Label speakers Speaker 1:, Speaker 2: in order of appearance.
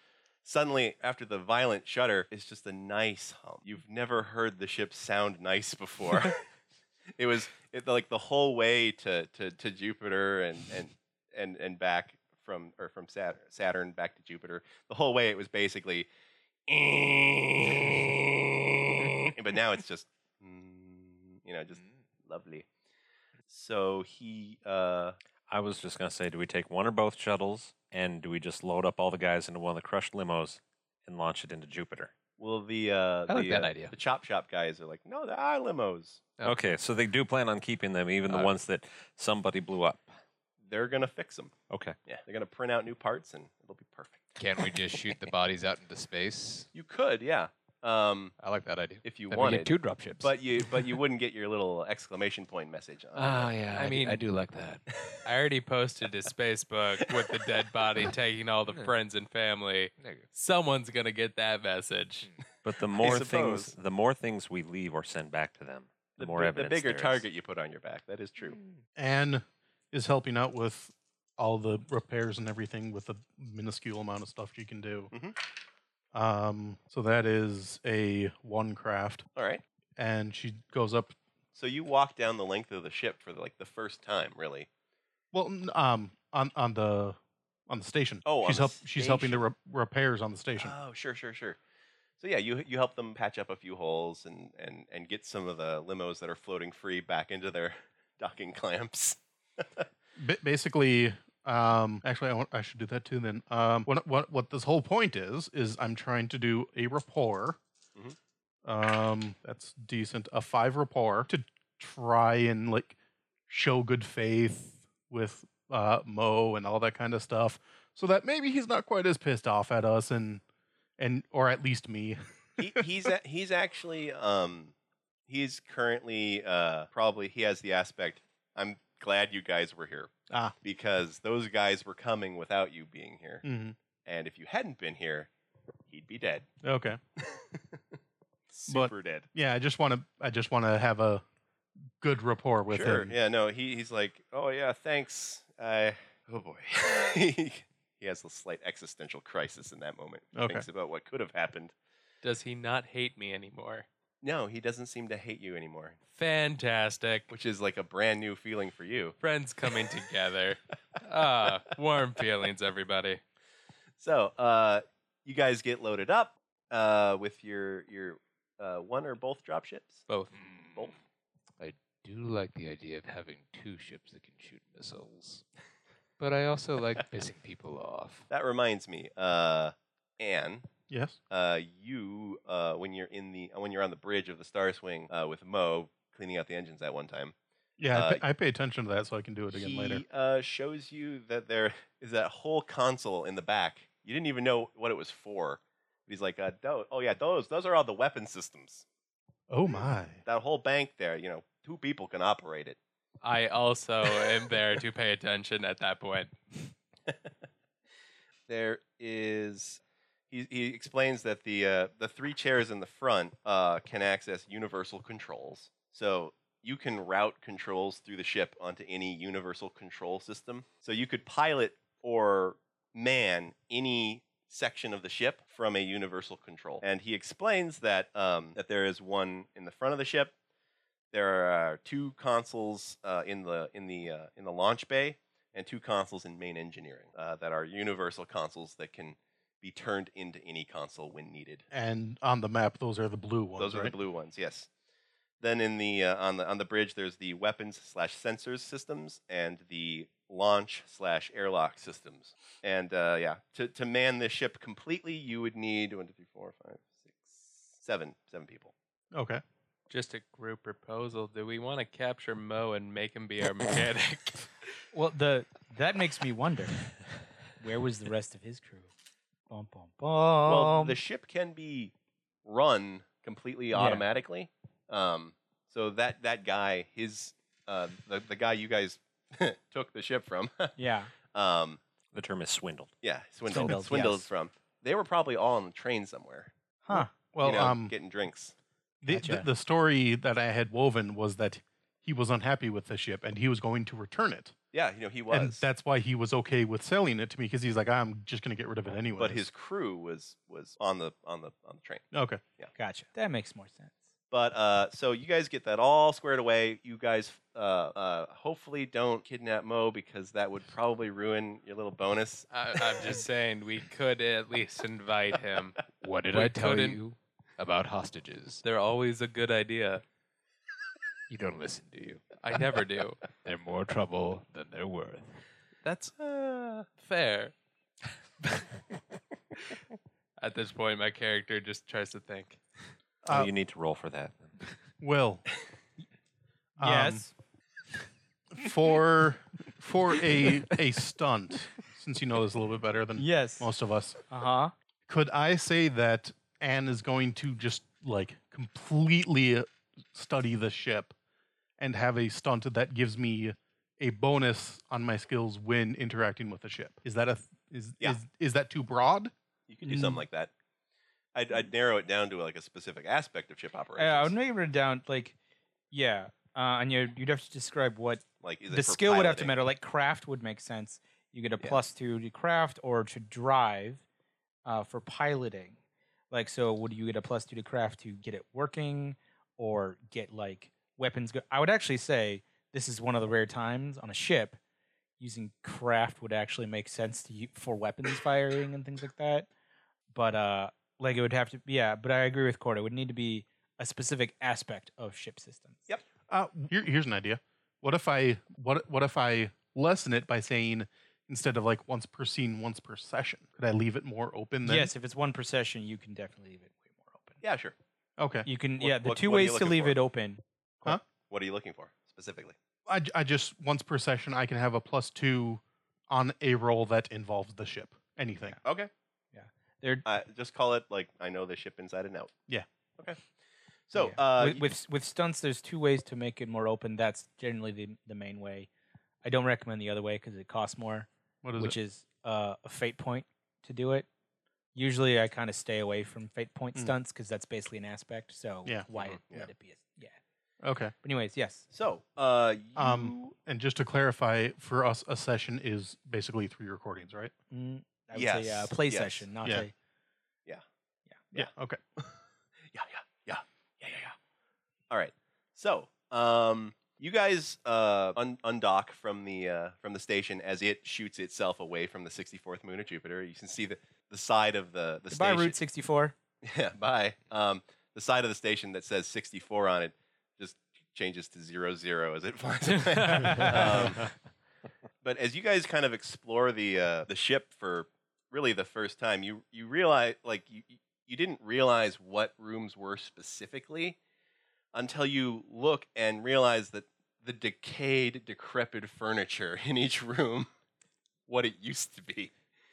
Speaker 1: Suddenly, after the violent shudder, it's just a nice hum. You've never heard the ship sound nice before. it was it, like the whole way to, to, to Jupiter and, and and and back from or from Saturn, Saturn back to Jupiter. The whole way it was basically, but now it's just mm, you know just lovely. So he uh,
Speaker 2: I was just gonna say, do we take one or both shuttles, and do we just load up all the guys into one of the crushed limos and launch it into Jupiter?
Speaker 1: will the uh,
Speaker 3: I like
Speaker 1: the,
Speaker 3: that
Speaker 1: uh,
Speaker 3: idea.
Speaker 1: The chop shop guys are like, no, there are limos.
Speaker 3: Oh.
Speaker 2: Okay, so they do plan on keeping them, even the
Speaker 3: Uh,
Speaker 2: ones that somebody blew up.
Speaker 1: They're gonna fix them.
Speaker 2: Okay.
Speaker 1: Yeah, they're gonna print out new parts and it'll be perfect.
Speaker 3: Can't we just shoot the bodies out into space?
Speaker 1: You could, yeah, um,
Speaker 3: I like that idea.
Speaker 1: if you
Speaker 3: Then we
Speaker 1: wanted.
Speaker 3: get two dropships.
Speaker 1: but you but you wouldn't get your little exclamation point message. On
Speaker 3: ah, yeah.
Speaker 4: I
Speaker 3: I, mean,
Speaker 4: mean-
Speaker 3: I do like that.
Speaker 4: I already posted to Facebook with the dead body taking all the
Speaker 3: Yeah.
Speaker 4: friends and family. Someone's gonna get that message.
Speaker 1: Hmm.
Speaker 2: But the more
Speaker 1: suppose.
Speaker 2: things, the more things we leave or send back to them, the,
Speaker 1: the,
Speaker 2: more
Speaker 1: bi- the
Speaker 2: evidence.
Speaker 1: bigger
Speaker 2: there is.
Speaker 1: target you put on your back. That is true.
Speaker 5: Anne is helping out with all the repairs and everything with the minuscule amount of stuff she can do.
Speaker 1: Mhm.
Speaker 5: Um, so that is a one craft,
Speaker 1: All right.
Speaker 5: and she goes up.
Speaker 1: So you walk down the length of the ship for like the first time, really.
Speaker 5: Well, n- um, on on the on the station.
Speaker 1: Oh, on
Speaker 5: she's
Speaker 1: the
Speaker 5: help, she's helping the
Speaker 1: station.
Speaker 5: re- repairs on the station.
Speaker 1: Oh, sure, sure, sure. So yeah, you you help them patch up a few holes and and and get some of the limos that are floating free back into their docking clamps.
Speaker 5: Ba- basically um actually I, want, I should do that too then um what, what what this whole point is is i'm trying to do a rapport
Speaker 1: Mhm.
Speaker 5: um that's decent a five rapport to try and like show good faith with uh mo and all that kind of stuff so that maybe he's not quite as pissed off at us and and or at least me
Speaker 1: he, he's a, he's actually um he's currently uh probably he has the aspect I'm glad you guys were here.
Speaker 5: Ah.
Speaker 1: Because those guys were coming without you being here.
Speaker 5: mm-hmm.
Speaker 1: And if you hadn't been here, he'd be dead.
Speaker 5: okay But-
Speaker 1: Super dead.
Speaker 5: yeah i just want to i just want to have a good rapport with
Speaker 1: sure.
Speaker 5: him
Speaker 1: Yeah, no, he, he's like, oh yeah, thanks. I oh boy, he has a slight existential crisis in that moment. He
Speaker 5: Okay.
Speaker 1: Thinks about what could have happened.
Speaker 4: Does he not hate me anymore?
Speaker 1: No, he doesn't seem to hate you anymore,
Speaker 4: Fantastic.
Speaker 1: which is like a brand new feeling for you.
Speaker 4: Friends coming together. Ah, warm feelings, everybody.
Speaker 1: So, uh, you guys get loaded up uh, with your your uh, one or both drop ships.
Speaker 4: Both.
Speaker 1: Both.
Speaker 3: Hmm. I do like the idea of having two ships that can shoot missiles, but I also like pissing people off.
Speaker 1: That reminds me, uh, Anne.
Speaker 5: yes
Speaker 1: uh, you uh, when you're in the when you're on the bridge of the Star Swing uh, with Mo cleaning out the engines that one time.
Speaker 5: Yeah,
Speaker 1: Uh,
Speaker 5: I, pay, I pay attention to that so I can do it again
Speaker 1: he
Speaker 5: later.
Speaker 1: Uh, shows you that there is that whole console in the back. You didn't even know what it was for. He's like, uh, tho- oh yeah, those those are all the weapon systems.
Speaker 5: Oh my!
Speaker 1: That whole bank there, you know, two people can operate it.
Speaker 4: I also am there to pay attention at that point.
Speaker 1: There is. He, he explains that the uh, the three chairs in the front uh, can access universal controls. So you can route controls through the ship onto any universal control system. So you could pilot or man any section of the ship from a universal control. And he explains that um, that there is one in the front of the ship. There are two consoles uh, in the in the uh, in the launch bay, and two consoles in main engineering uh, that are universal consoles that can be turned into any console when needed.
Speaker 5: And on the map, those are the blue ones.
Speaker 1: Those are
Speaker 5: right?
Speaker 1: the blue ones. Yes. Then in the uh, on the on the bridge, there's the weapons slash sensors systems and the launch slash airlock systems. And uh, yeah, to to man this ship completely, you would need one, two, three, four, five, six, seven, seven people.
Speaker 5: Okay.
Speaker 4: Just a group proposal. Do we want to capture Mo and make him be our mechanic?
Speaker 6: Well, the that makes me wonder where was the rest of his crew? Bum bum bum.
Speaker 1: well,
Speaker 5: Um,
Speaker 1: the ship can be run completely
Speaker 6: Yeah.
Speaker 1: automatically. Um, so that that guy, his uh, the the guy you guys took the ship from,
Speaker 6: yeah.
Speaker 1: um,
Speaker 2: The term is swindled.
Speaker 1: Yeah, swindled.
Speaker 6: Swindled,
Speaker 1: Swindled,
Speaker 6: yes.
Speaker 1: from. They were probably all on the train somewhere.
Speaker 6: Huh.
Speaker 1: you
Speaker 5: Well,
Speaker 1: know,
Speaker 5: um,
Speaker 1: getting drinks.
Speaker 5: the,
Speaker 6: Gotcha.
Speaker 5: the, the story that I had woven was that he was unhappy with the ship and he was going to return it.
Speaker 1: Yeah, you know he
Speaker 5: And
Speaker 1: was.
Speaker 5: that's why he was okay with selling it to me because he's like, I'm just going to get rid of it anyway.
Speaker 1: but his crew was was on the on the on the train.
Speaker 5: Okay.
Speaker 6: Gotcha. That makes more sense.
Speaker 1: But uh, so you guys get that all squared away. You guys uh, uh, hopefully don't kidnap Mo because that would probably ruin your little bonus.
Speaker 4: I, I'm just saying we could at least invite him.
Speaker 3: What did
Speaker 4: We
Speaker 3: I tell
Speaker 4: couldn't-
Speaker 3: you about hostages?
Speaker 4: They're always a good idea.
Speaker 3: You don't listen, do you?
Speaker 4: I never do.
Speaker 3: They're more trouble than they're worth.
Speaker 4: That's uh, fair. At this point, my character just tries to think.
Speaker 2: Oh,
Speaker 5: Uh,
Speaker 2: you need to roll for that.
Speaker 5: Well, um,
Speaker 6: yes.
Speaker 5: for for a a stunt, since you know this a little bit better than
Speaker 6: Yes. Uh
Speaker 5: most of us,
Speaker 6: huh.
Speaker 5: could I say that Anne is going to just like completely uh, study the ship and have a stunt that gives me a bonus on my skills when interacting with the ship? Is that a th- is
Speaker 1: Yeah.
Speaker 5: is is that too broad?
Speaker 1: You could do something
Speaker 6: Mm.
Speaker 1: like that. I'd, I'd narrow it down to like a specific aspect of ship operations.
Speaker 6: Uh, I would narrow it down like, yeah, uh, and you you'd have to describe what
Speaker 1: like is it
Speaker 6: the
Speaker 1: for
Speaker 6: skill would have to
Speaker 1: piloting?
Speaker 6: matter. Like craft would make sense. You get a
Speaker 1: Yeah.
Speaker 6: plus two to craft or to drive uh, for piloting. Like so, would you get a plus two to craft to get it working or get like weapons? Go- I would actually say this is one of the rare times on a ship using craft would actually make sense to you for weapons firing and things like that. But uh, like it would have to, yeah. But I agree with Cord. It would need to be a specific aspect of ship systems.
Speaker 1: Yep.
Speaker 5: Uh, here, here's an idea. What if I what what if I lessen it by saying instead of like once per scene, once per session? Could I leave it more open? Then?
Speaker 6: Yes, if it's one per session, you can definitely leave it way more open.
Speaker 1: Yeah, sure.
Speaker 5: Okay.
Speaker 6: You can,
Speaker 1: What-
Speaker 6: yeah, the
Speaker 1: what-
Speaker 6: two
Speaker 1: what are you
Speaker 6: ways to
Speaker 1: looking
Speaker 6: leave
Speaker 1: for?
Speaker 6: it open.
Speaker 1: What are you looking for specifically?
Speaker 5: I, j- I just once per session I can have a plus two on a roll that involves the ship. Anything.
Speaker 1: Okay.
Speaker 6: They're
Speaker 1: Uh, just call it like I know the ship inside and out.
Speaker 5: Yeah.
Speaker 1: Okay. So
Speaker 6: yeah.
Speaker 1: uh,
Speaker 6: with, with with stunts, there's two ways to make it more open. That's generally the the main way. I don't recommend the other way because it costs more,
Speaker 5: What is
Speaker 6: which
Speaker 5: it?
Speaker 6: is uh, a fate point to do it. Usually, I kind of stay away from fate point
Speaker 5: Mm.
Speaker 6: stunts because that's basically an aspect. So
Speaker 5: Yeah.
Speaker 6: why
Speaker 1: Mhm.
Speaker 6: let
Speaker 1: Hmm. Yeah.
Speaker 6: it be? A, yeah.
Speaker 5: Okay.
Speaker 6: But anyways, yes.
Speaker 1: so uh,
Speaker 5: Um,
Speaker 1: you-
Speaker 5: And just to clarify, for us, a session is basically three recordings, right?
Speaker 6: Mm, I would say uh,
Speaker 1: Yes,
Speaker 6: play
Speaker 1: yes.
Speaker 6: session, not
Speaker 5: Yeah.
Speaker 6: a
Speaker 1: Yeah.
Speaker 5: Okay.
Speaker 1: yeah, yeah, yeah, yeah, yeah, yeah. All right. So, um, you guys uh, un- undock from the uh, from the station as it shoots itself away from the 64th moon of Jupiter. You can see the, the side of the the
Speaker 6: goodbye
Speaker 1: station.
Speaker 6: Route 64.
Speaker 1: Yeah, bye. Um, the side of the station that says 64 on it just changes to zero zero as it flies away. um, but as you guys kind of explore the uh, the ship for really the first time, you you realize like you you- you didn't realize what rooms were specifically until you look and realize that the decayed, decrepit furniture in each room, what it used to be.